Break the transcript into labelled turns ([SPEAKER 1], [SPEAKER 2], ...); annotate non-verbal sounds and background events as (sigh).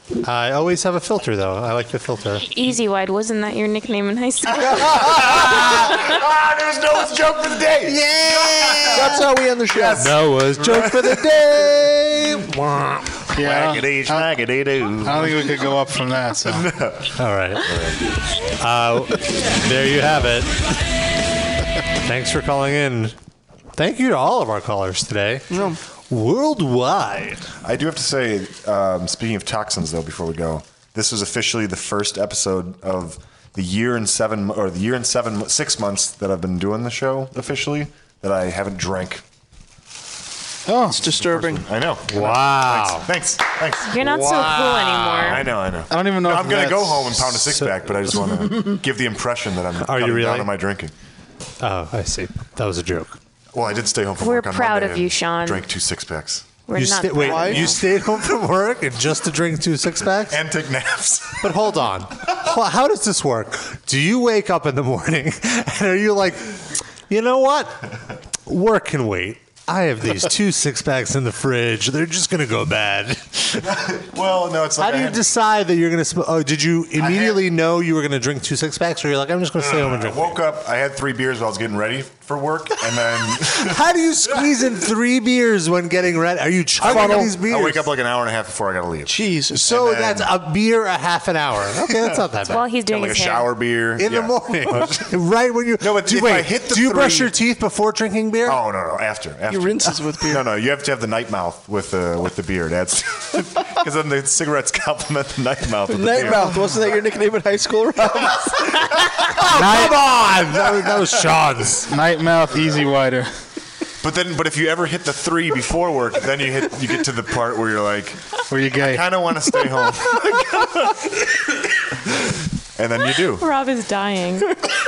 [SPEAKER 1] I always have a filter, though. I like the filter.
[SPEAKER 2] Easy Wide, wasn't that your nickname in high school?
[SPEAKER 3] (laughs) ah, there's Noah's joke for the day.
[SPEAKER 4] Yeah. That's how we end the show.
[SPEAKER 1] Noah's joke for
[SPEAKER 3] (laughs)
[SPEAKER 1] the day. Wah.
[SPEAKER 5] Yeah.
[SPEAKER 3] Waggity,
[SPEAKER 4] Uh,
[SPEAKER 3] smaggity, doo.
[SPEAKER 5] I don't think we could go up from that.
[SPEAKER 3] (laughs)
[SPEAKER 5] So.
[SPEAKER 1] All right. Uh, there you have it. Thanks for calling in. Thank you to all of our callers today. Worldwide.
[SPEAKER 3] I do have to say, um, speaking of toxins, though, before we go, this was officially the first episode of the year and seven, mo- or the year and seven, mo- six months that I've been doing the show officially that I haven't drank.
[SPEAKER 5] Oh, it's
[SPEAKER 4] disturbing.
[SPEAKER 3] I know.
[SPEAKER 1] Wow.
[SPEAKER 3] Thanks. Thanks. thanks.
[SPEAKER 2] You're not so cool Wow. anymore.
[SPEAKER 3] I know. I know.
[SPEAKER 5] I don't even know.
[SPEAKER 3] I'm
[SPEAKER 5] if
[SPEAKER 3] gonna go
[SPEAKER 5] that's-
[SPEAKER 3] home and pound a six pack, but I just want
[SPEAKER 1] (laughs)
[SPEAKER 3] to give the impression that I'm
[SPEAKER 1] Are you
[SPEAKER 3] cutting
[SPEAKER 1] really?
[SPEAKER 3] down on my drinking.
[SPEAKER 1] Oh, I see. That was a joke.
[SPEAKER 3] Well, I did stay home from
[SPEAKER 2] We're
[SPEAKER 3] work on
[SPEAKER 2] proud
[SPEAKER 3] Monday
[SPEAKER 2] of
[SPEAKER 3] and
[SPEAKER 2] you, Sean.
[SPEAKER 3] Drank two six packs.
[SPEAKER 2] We're
[SPEAKER 1] you
[SPEAKER 2] not
[SPEAKER 1] sta- wait,
[SPEAKER 2] proud.
[SPEAKER 1] you stayed home from work and just to drink two six packs
[SPEAKER 3] and take naps.
[SPEAKER 1] (laughs) But hold on, Ho- how does this work? Do you wake up in the morning (laughs) and are you like, you know what, work can wait. I have these two six packs in the fridge. They're just gonna
[SPEAKER 3] (laughs)
[SPEAKER 1] go bad.
[SPEAKER 3] Well, no, it's like
[SPEAKER 1] How
[SPEAKER 3] I
[SPEAKER 1] do you
[SPEAKER 3] had-
[SPEAKER 1] decide that you're gonna? Sm- oh, did you immediately know you were gonna drink two six packs, or you're like, I'm just gonna stay home and
[SPEAKER 3] I
[SPEAKER 1] drink?
[SPEAKER 3] woke up. I had three beers while I was getting ready for work, and then
[SPEAKER 1] How do you squeeze in three beers when getting ready? (laughs) Are you chugging these beers?
[SPEAKER 3] I wake up like an hour and a half before I gotta leave.
[SPEAKER 4] Jesus.
[SPEAKER 1] So that's a beer a half an hour. Okay, that's not that bad.
[SPEAKER 2] (laughs) While he's doing
[SPEAKER 3] like
[SPEAKER 2] his
[SPEAKER 3] a
[SPEAKER 2] hair.
[SPEAKER 3] shower beer
[SPEAKER 1] in the
[SPEAKER 3] (laughs)
[SPEAKER 1] morning, right when you no,
[SPEAKER 3] but
[SPEAKER 1] do,
[SPEAKER 3] if
[SPEAKER 1] wait,
[SPEAKER 3] I hit the
[SPEAKER 1] do you brush (laughs)
[SPEAKER 3] three-
[SPEAKER 1] your teeth before drinking beer?
[SPEAKER 3] Oh no no after after
[SPEAKER 4] You rinses with beer.
[SPEAKER 3] (laughs) no no you have to have the night mouth with the with the beer that's (laughs) because then the cigarettes (laughs) complement the night mouth. With the beer.
[SPEAKER 4] Nightmouth, wasn't that your nickname in high school, Rob?
[SPEAKER 3] Oh,
[SPEAKER 1] Come on, that was, that was Sean's.
[SPEAKER 5] Nightmouth, easy wider.
[SPEAKER 3] But then but if you ever hit the three before work, then you hit you get to the part where you're like
[SPEAKER 5] Were you gay?
[SPEAKER 3] kind of want to
[SPEAKER 2] (laughs)
[SPEAKER 5] (laughs)
[SPEAKER 3] stay home, and then you do.
[SPEAKER 2] Rob is dying.